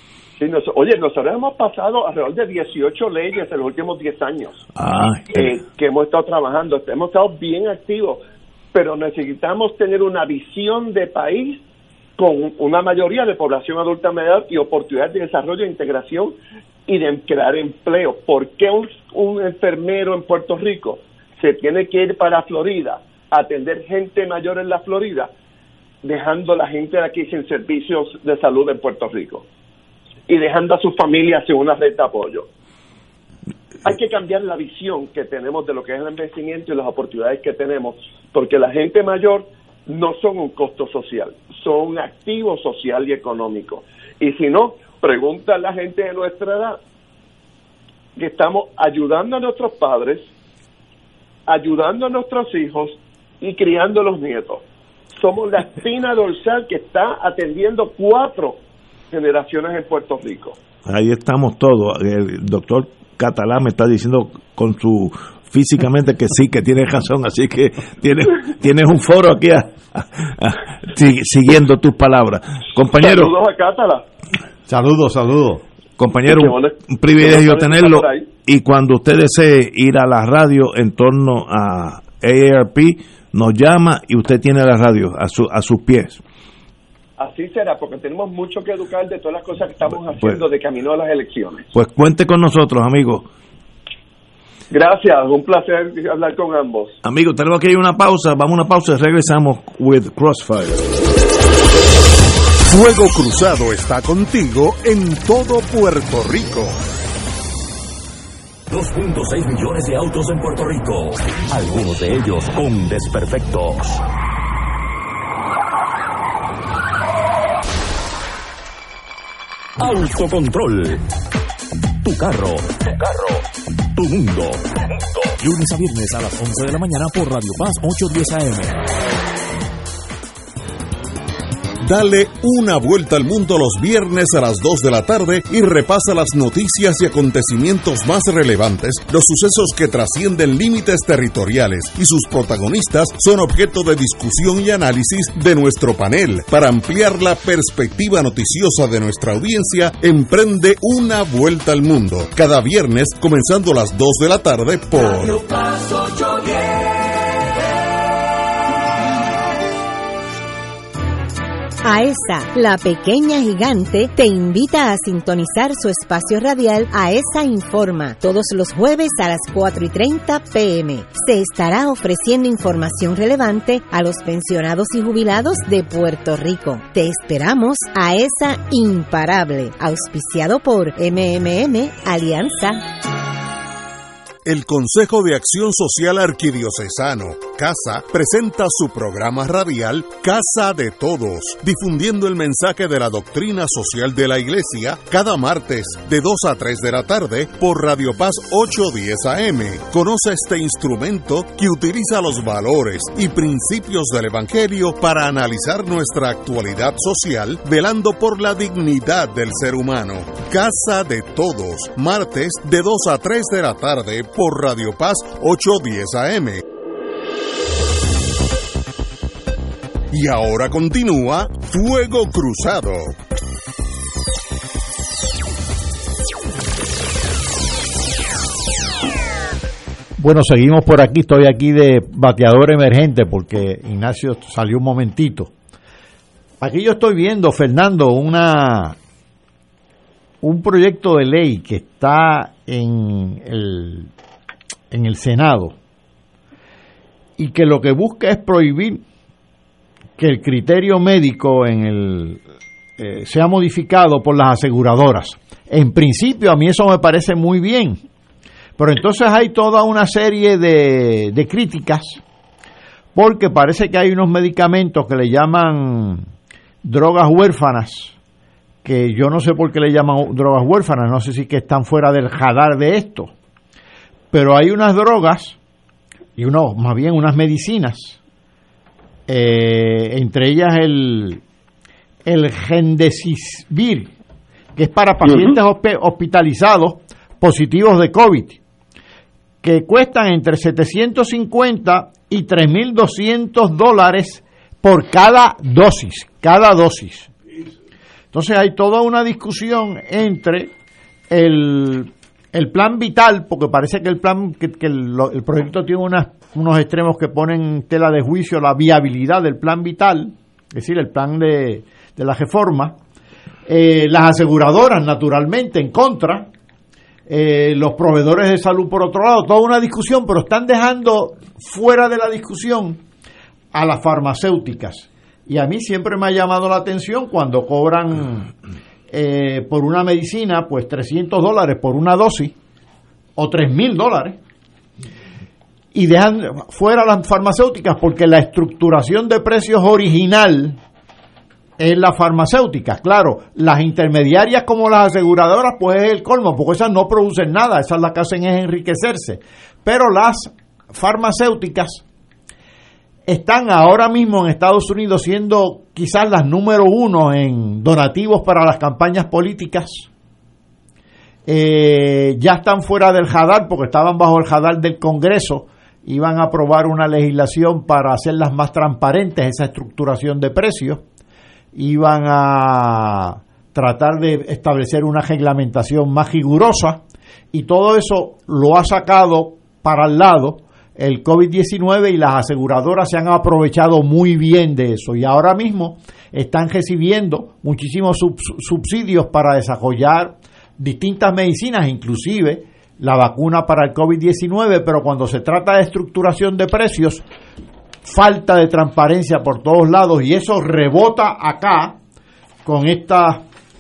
Oye, nosotros hemos pasado alrededor de 18 leyes en los últimos 10 años eh, que hemos estado trabajando. Hemos estado bien activos, pero necesitamos tener una visión de país con una mayoría de población adulta mayor y oportunidades de desarrollo e integración y de crear empleo. ¿Por qué un, enfermero en Puerto Rico se tiene que ir para Florida a atender gente mayor en la Florida, dejando a la gente de aquí sin servicios de salud en Puerto Rico? y dejando a sus familias sin una red de apoyo. Hay que cambiar la visión que tenemos de lo que es el envejecimiento y las oportunidades que tenemos, porque la gente mayor no son un costo social, son un activo social y económico. Y si no, pregunta a la gente de nuestra edad que estamos ayudando a nuestros padres, ayudando a nuestros hijos y criando a los nietos. Somos la espina dorsal que está atendiendo cuatro generaciones en Puerto Rico. Ahí estamos todos. El doctor Catalán me está diciendo con su físicamente que sí, que tiene razón, así que tienes, tienes un foro aquí siguiendo tus palabras. Compañero. Saludos a Catalá. Saludos, saludos. Compañero, un privilegio tenerlo. Y cuando usted desee ir a la radio en torno a AARP, nos llama y usted tiene la radio a, su, a sus pies así será, porque tenemos mucho que educar de todas las cosas que estamos pues, haciendo de camino a las elecciones. Pues cuente con nosotros, amigo. Gracias, un placer hablar con ambos. Amigo, tenemos que ir a una pausa, vamos a una pausa y regresamos with Crossfire. Fuego Cruzado está contigo en todo Puerto Rico. 2.6 millones de autos en Puerto Rico, algunos de ellos con desperfectos. Autocontrol. Tu carro. Tu carro. Tu mundo. Lunes a viernes a las 11 de la mañana por Radio Paz 810 AM. Dale una vuelta al mundo los viernes a las 2 de la tarde y repasa las noticias y acontecimientos más relevantes, los sucesos que trascienden límites territoriales y sus protagonistas son objeto de discusión y análisis de nuestro panel. Para ampliar la perspectiva noticiosa de nuestra audiencia, emprende una vuelta al mundo. Cada viernes, comenzando a las 2 de la tarde por... AESA, la pequeña gigante, te invita a sintonizar su espacio radial AESA Informa todos los jueves a las 4 y 30 pm. Se estará ofreciendo información relevante a los pensionados y jubilados de Puerto Rico. Te esperamos a esa Imparable, auspiciado por MMM Alianza. El Consejo de Acción Social Arquidiocesano, CASA, presenta su programa radial Casa de Todos, difundiendo el mensaje de la doctrina social de la Iglesia cada martes de 2 a 3 de la tarde por Radio Paz 810 AM. Conoce este instrumento que utiliza los valores y principios del Evangelio para analizar nuestra actualidad social, velando por la dignidad del ser humano. Casa de Todos, martes de 2 a 3 de la tarde por Radio Paz 810 AM. Y ahora continúa Fuego Cruzado. Bueno, seguimos por aquí. Estoy aquí de bateador emergente porque Ignacio salió un momentito. Aquí yo estoy viendo, Fernando, una un proyecto de ley que está en el, en el Senado y que lo que busca es prohibir que el criterio médico en el eh, sea modificado por las aseguradoras. En principio a mí eso me parece muy bien, pero entonces hay toda una serie de, de críticas porque parece que hay unos medicamentos que le llaman drogas huérfanas, que yo no sé por qué le llaman drogas huérfanas, no sé si que están fuera del radar de esto, pero hay unas drogas y uno, más bien unas medicinas, eh, entre ellas el, el Gendesisvir, que es para pacientes hospitalizados positivos de COVID, que cuestan entre 750 y 3.200 dólares por cada dosis, cada dosis. Entonces hay toda una discusión entre el, el plan vital, porque parece que el plan, que, el, el, proyecto tiene unas, unos extremos que ponen en tela de juicio la viabilidad del plan vital, es decir, el plan de, de la reforma, eh, las aseguradoras naturalmente en contra, eh, los proveedores de salud por otro lado, toda una discusión, pero están dejando fuera de la discusión a las farmacéuticas. Y a mí siempre me ha llamado la atención cuando cobran eh, por una medicina, pues 300 dólares por una dosis, o 3 mil dólares, y dejan fuera las farmacéuticas porque la estructuración de precios original es la farmacéutica. Claro, las intermediarias como las aseguradoras, pues es el colmo, porque esas no producen nada, esas las que hacen es enriquecerse. Pero las farmacéuticas están ahora mismo en Estados Unidos siendo quizás las número uno en donativos para las campañas políticas. Eh, ya están fuera del jadar porque estaban bajo el jadar del Congreso. Iban a aprobar una legislación para hacerlas más transparentes, esa estructuración de precios. Iban a tratar de establecer una reglamentación más rigurosa y todo eso lo ha sacado para el lado el COVID-19 y las aseguradoras se han aprovechado muy bien de eso y ahora mismo están recibiendo muchísimos subsidios para desarrollar distintas medicinas, inclusive la vacuna para el COVID-19, pero cuando se trata de estructuración de precios, falta de transparencia por todos lados y eso rebota acá con esta